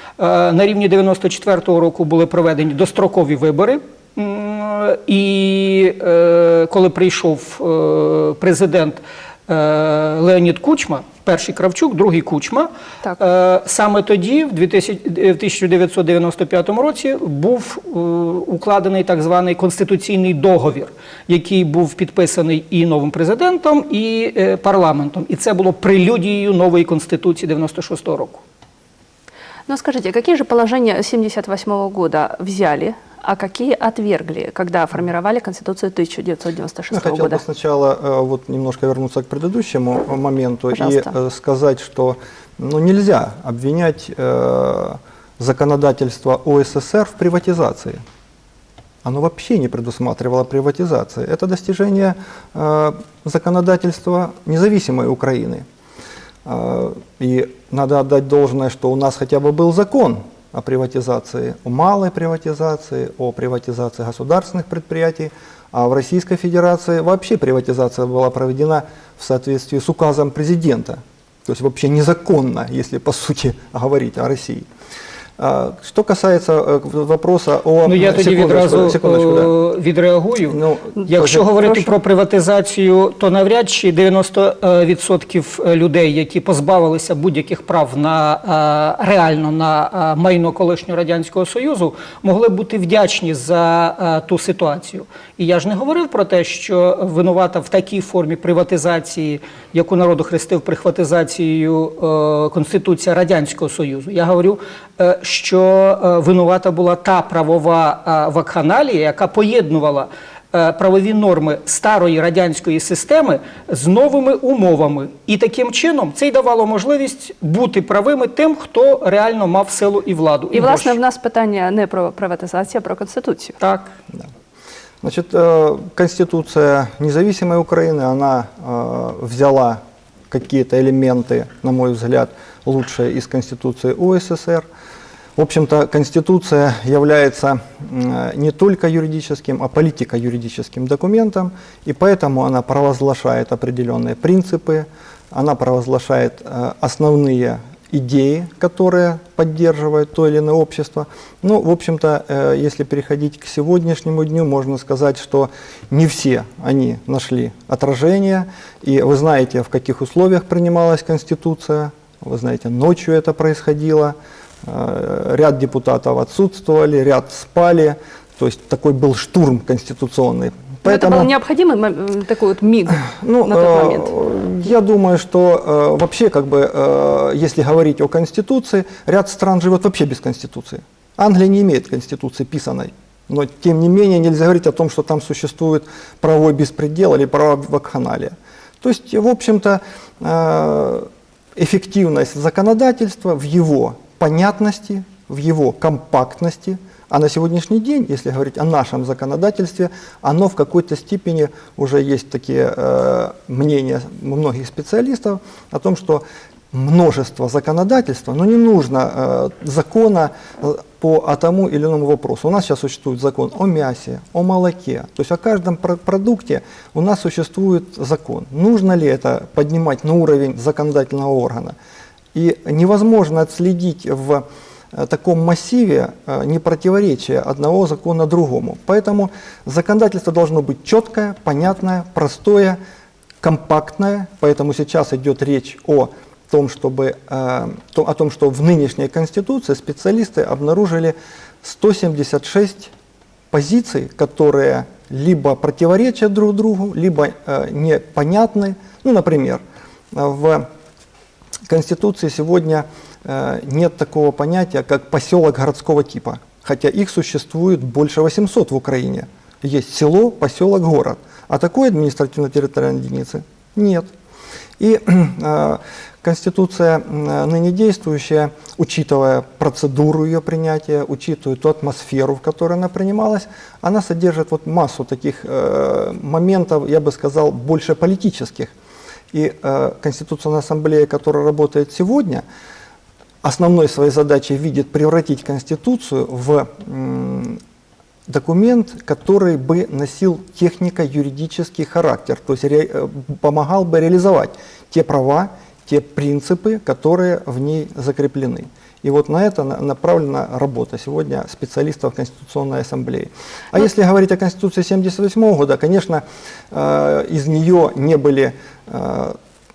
на рівні 94-го року були проведені дострокові вибори. І коли прийшов президент Леонід Кучма, перший Кравчук, другий Кучма. Так. Е, Саме тоді, в 2000 в 1995 році, був е, укладений так званий конституційний договір, який був підписаний і новим президентом, і е, парламентом. І це було прелюдією нової конституції 96-го року. Но скажите, какие же положения 78 года взяли, а какие отвергли, когда формировали Конституцию 1996 Я хотел года? бы сначала э, вот немножко вернуться к предыдущему э, моменту Пожалуйста. и э, сказать, что ну, нельзя обвинять э, законодательство ОССР в приватизации. Оно вообще не предусматривало приватизации. Это достижение э, законодательства независимой Украины. Э, И надо отдать должное, что у нас хотя бы был закон о приватизации, о малой приватизации, о приватизации государственных предприятий, а в Российской Федерации вообще приватизация была проведена в соответствии с указом президента, то есть вообще незаконно, если по сути говорить о России. А, Что касается э, вопроса о... Ну я тоді відразу да. е, відреагую. Ну, Якщо прошу. говорити Прошу. про приватизацію, то навряд чи 90% людей, які позбавилися будь-яких прав на е, реально на е, майно колишнього радянського союзу, могли бути вдячні за е, ту ситуацію. І я ж не говорив про те, що винувата в такій формі приватизації, яку народ охрестив прихватизацією е, Конституція Радянського Союзу. Я говорю, е, що е, винувата була та правова е, вакханалія, яка поєднувала е, правові норми старої радянської системи з новими умовами, і таким чином це й давало можливість бути правими тим, хто реально мав силу і владу. І, власне в нас питання не про приватизацію, а про конституцію. Так. Значит, Конституция независимой Украины, она взяла якісь елементи, на мой взгляд, лучшие из Конституции УССР. В общем-то, Конституция является не только юридическим, а политико-юридическим документом, и поэтому она провозглашает определенные принципы, она провозглашает э, основные идеи, которые поддерживает то или иное общество. Ну, в общем-то, э, если переходить к сегодняшнему дню, можно сказать, что не все они нашли отражение. И вы знаете, в каких условиях принималась Конституция. Вы знаете, ночью это происходило. Э, Ряд депутатов отсутствовали, ряд спали. То есть такой был штурм конституционный. Но Это был необходимый м- такой вот миг Ну, на тот э, момент. Я думаю, что э, вообще, как бы, э, если говорить о Конституции, ряд стран живет вообще без Конституции. Англия не имеет Конституции писаной. Но, тем не менее, нельзя говорить о том, что там существует правовой беспредел или правовая вакханалия. То есть, в общем-то, э, эффективность законодательства в его понятности, в его компактности, а на сегодняшний день, если говорить о нашем законодательстве, оно в какой-то степени уже есть такие э, мнения многих специалистов о том, что множество законодательства, но не нужно э, закона э, по тому или иному вопросу. У нас сейчас существует закон о мясе, о молоке, то есть о каждом про- продукте у нас существует закон. Нужно ли это поднимать на уровень законодательного органа? И невозможно отследить в э, таком массиве э, не противоречия одного закона другому. Поэтому законодательство должно быть четкое, понятное, простое, компактное. Поэтому сейчас идет речь о том, чтобы, э, о том, что в нынешней Конституции специалисты обнаружили 176 позиций, которые либо противоречат друг другу, либо непонятны. Ну, например, в Конституции сегодня э, нет такого понятия, как поселок городского типа, хотя их существует больше 800 в Украине. Есть село, поселок, город. А такой административно-территориальной единицы нет. И э, Конституция ныне действующая, учитывая процедуру ее принятия, учитывая ту атмосферу, в которой она принималась, она содержит вот массу таких э, моментов, я бы сказал, больше политических. И э, Конституционная ассамблея, которая работает сегодня, основной своей задачей видит превратить Конституцию в документ, который бы носил технико-юридический характер, то есть ре- э, помогал бы реализовать те права, те принципы, которые в ней закреплены. И вот на это на- направлена работа сегодня специалистов Конституционной Ассамблеи. А если говорить о Конституции 1978 года, конечно, э, из нее не были э,